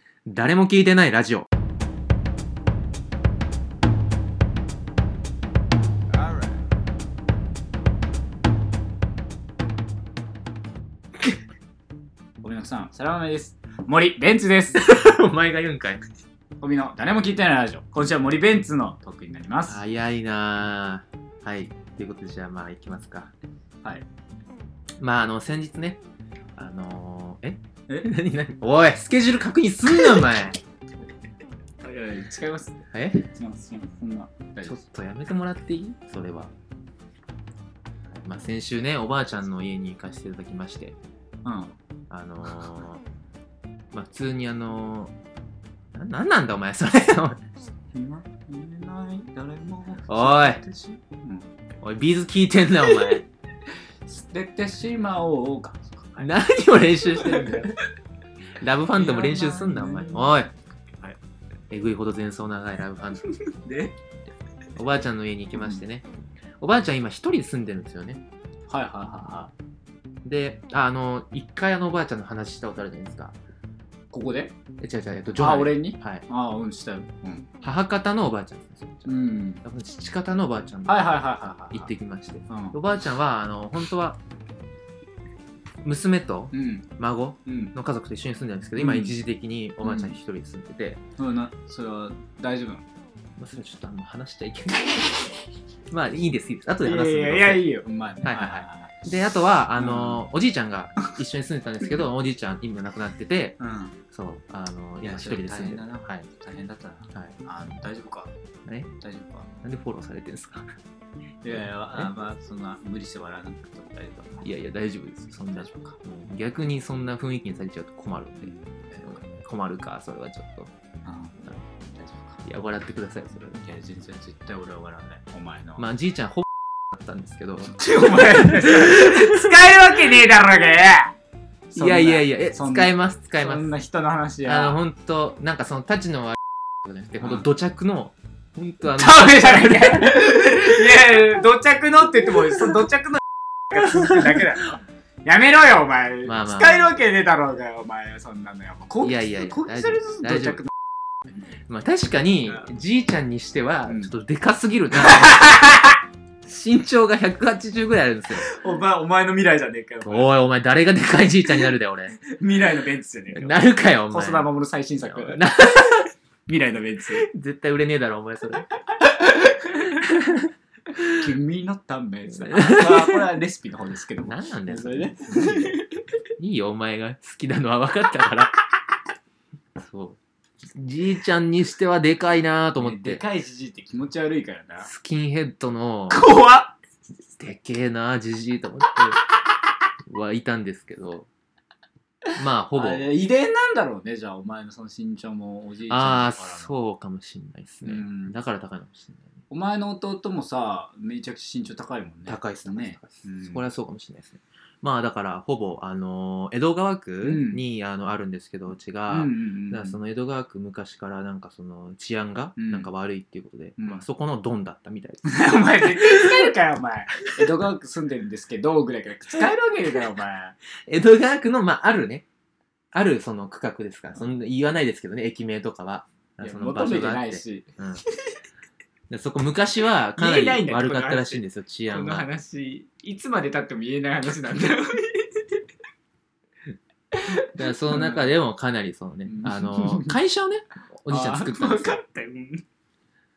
誰も聞いてないラジオ。ゴミのさん、サラマメです。森ベンツ です。 お前が言うんかい。ゴミの誰も聞いてないラジオ。今週は森ベンツのトークになります。はい。早いなぁ。はい。ということで、じゃあまあ、いきますか。まあ、あの、先日ね、あのー、ええ何何おい、スケジュール確認すんな、お 前。違います。え違います。違います。そんな。大ち丈夫ょっですとやめてもらっていいそれは。まあ、先週ね、おばあちゃんの家に行かせていただきまして、うん。あのー、まあ、普通にあのー、な、なんなんだ、お前、それ。今いない誰もおい、捨ててしうんおい、ビーズ聞いてん な、お前。捨ててしまおうか。何を練習してるんだよ。ラブファントム練習すんな、お前。おい。はいえぐいほど前奏長いラブファ ントム。でおばあちゃんの家に行きましてね。おばあちゃん今一人で住んでるんですよね。はいはいはで、ああの、一回あのおばあちゃんの話したことあるじゃないですか。いはい。ここでえ、違う違う、えっと、あ、女俺にはい。ああ、うん、したよ。うん。母方のおばあちゃんですよ。うん。父方のおばあちゃんはいはがいはいはいはい。行ってきまして。うん。おばあちゃんは、あの、本当は、娘とうん。孫うん。の家族と一緒に住んでるんですけど、今うん一時的におばあちゃん一人で住んでて、そうな、それは大丈夫まあ、それちょっとあんま話しちゃいけない まあいいですいいです後でい話やすんでいやいや、いいよ。うまいね。はいはいであとはあのーおじいちゃんが一緒に住んでたんですけど おじいちゃん今亡くなっててい。うん。そうあのーいや今一人で住んそれ大変でだなはい大変だったな。はいあの大丈夫かえ大丈夫かなんでフォローされてるんですか いやいや、あまあ、そんな無理して笑わなくても大丈夫いやいや大丈夫ですそんな大丈夫か。うん逆にそんな雰囲気にされちゃうと困るんで、大丈夫か。困るかそれはちょっと大丈夫か。いや笑ってくださいそれはいや、全然絶対俺は笑わない。お前の。まあじいちゃんほぼだったんですけ どお前、使えるわけねえだろうがいやいやいやえ使えまます使えまそんすな人の話あや。の本当なんかそのたちの悪いとかじゃなくて本当土着の本当あのダメじゃなくて。いやいや、土着のって言っ ても、その土着の が続くだけだろ。やめろよ、お前。まあまあ使えるわけねえだろうがよ、お前。そんなのや。こいやいやいやこっちそれぞれ大土丈夫着の。まあ確かにうじいちゃんにしてはうんちょっとでかす ぎるな、身長が180ぐらいあるんですよお前、お前の未来じゃねえかよ。お前おいお前誰がでかいじいちゃんになるだよ俺未来のベンツじゃねえかよ。 なるかよお前細田守の最新作。 な未来のベンツ。絶対売れねえだろお前それ君のため です。まあ、これはレシピの方ですけども。何なんだよそれね。いいよお前が好きなのは分かったからそうじいちゃんにしてはでかいなと思っでてかいじじいって気持ち悪いからな。スキンヘッドの怖っでけえなじじいと思ってはいたんですけどまあほぼあれ遺伝なんだろうね、じゃあ、お前のその身長もおじいちあゃあんだからの。そうかもしんないですね、うんだから高いのかもしんない、お前の弟もさ、めちゃくちゃ身長高いもんね。高いっすねね。高いっすうんこれはそうかもしんないですねまあだからほぼあのー江戸川区に、あのあるんですけどうちうが、んうんうん。だからその江戸川区昔からなんかその治安がうんなんか悪いっていうことで、うんまあ、そこのドンだったみたいです、 お前絶対使えるかよ、お前。江戸川区住んでるんですけど、ぐらいから使えるわけねえだよ、お 前。江戸川区のまああるねあるその区画ですからその言わないですけどね駅名とかはその求めてないし。うんでそこ昔はかな言えないんりだ悪かったらしいんですよこ治安のが話、いつまでたっても言えない話なんだ よ。だからその中でもかなりそのね、うんあの 会社をねおじいちゃん作ったんですあ分かよったよ。うん